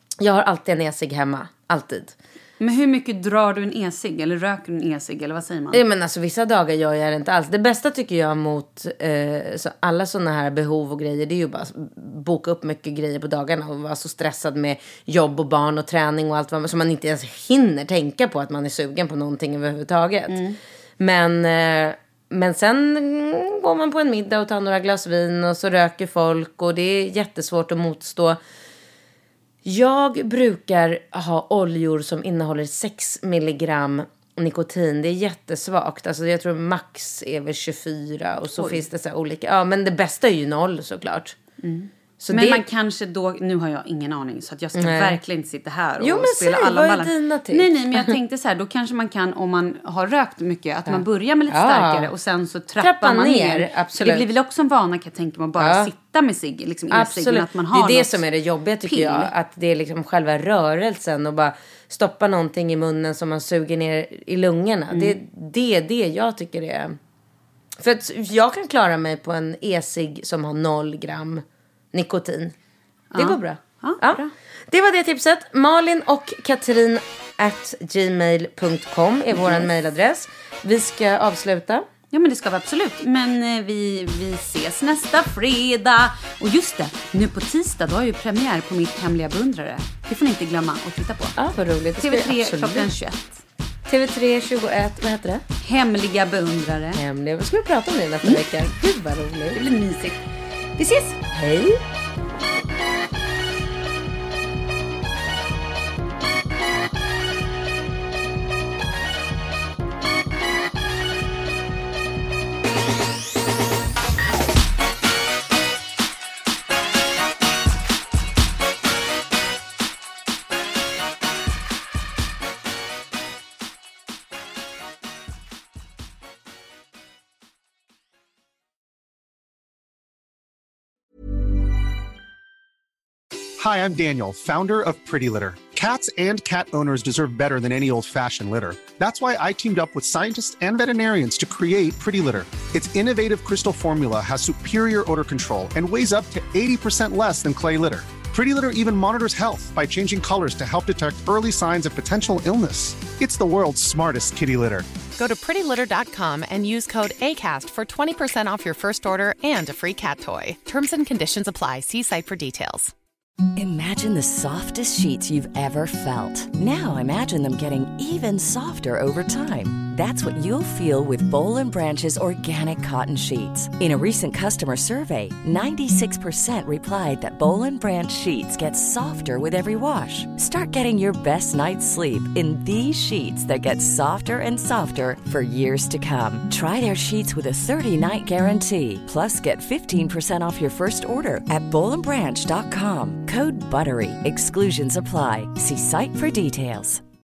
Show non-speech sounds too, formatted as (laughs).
jag har alltid en e-cigg hemma. Alltid. Men hur mycket drar du en e-cigg? Eller röker du en e-cigg? Eller vad säger man? Ja, men alltså, vissa dagar gör jag det inte alls. Det bästa tycker jag mot eh, så alla sådana här behov och grejer det är ju bara att boka upp mycket grejer på dagarna och vara så stressad med jobb och barn och träning och allt vad man, så man inte ens hinner tänka på att man är sugen på någonting överhuvudtaget. Men, eh, men sen mm, går man på en middag och tar några glas vin och så röker folk och det är jättesvårt att motstå. Jag brukar ha oljor som innehåller 6 milligram nikotin. Det är jättesvagt. Alltså jag tror max är väl 24 och så finns det så olika. Ja, men det bästa är ju noll såklart. Så men det... man kanske då, nu har jag ingen aning så att jag ska Nej. verkligen inte sitta här och Jo, men spela säg, alla ballar. dina tips? Nej, nej, men jag (laughs) tänkte så här, då kanske man kan om man har rökt mycket att man börjar med lite Ja. starkare och sen så trappar Trappa man ner, ner. absolut. Det blir väl också en vana kan jag tänka mig att bara Ja. sitta med cigg, liksom Absolut. att man har det är det som är det jobbiga tycker pill. jag. Att det är liksom själva rörelsen och bara stoppa någonting i munnen som man suger ner i lungorna. Mm. Det, det är det jag tycker är... För att jag kan klara mig på en e-cigg som har noll gram nikotin. Det går bra. Ja, bra. Det var det tipset. Malin och Katrin at gmail.com är vår mejladress. Vi ska avsluta. Ja men det ska vi absolut. Men eh, vi, vi ses nästa fredag. Och just det, nu på tisdag då har jag ju premiär på mitt hemliga beundrare. Det får ni inte glömma att titta på. Ja, vad roligt. Det ska vi TV3 absolut. klockan 21. TV3 21, vad heter det? Hemliga beundrare. Hemliga. Vad ska vi prata om det nästa vecka? Gud vad Det roligt. blir mysigt. Vi ses! Hej! Hi, I'm Daniel, founder of Pretty Litter. Cats and cat owners deserve better than any old fashioned litter. That's why I teamed up with scientists and veterinarians to create Pretty Litter. Its innovative crystal formula has superior odor control and weighs up to 80% less than clay litter. Pretty Litter even monitors health by changing colors to help detect early signs of potential illness. It's the world's smartest kitty litter. Go to prettylitter.com and use code ACAST for 20% off your first order and a free cat toy. Terms and conditions apply. See site for details. Imagine the softest sheets you've ever felt. Now imagine them getting even softer over time. That's what you'll feel with Bowl and Branch's organic cotton sheets. In a recent customer survey, 96% replied that Bowl and Branch sheets get softer with every wash. Start getting your best night's sleep in these sheets that get softer and softer for years to come. Try their sheets with a 30-night guarantee. Plus, get 15% off your first order at bowlandbranch.com. Code BUTTERY. Exclusions apply. See site for details.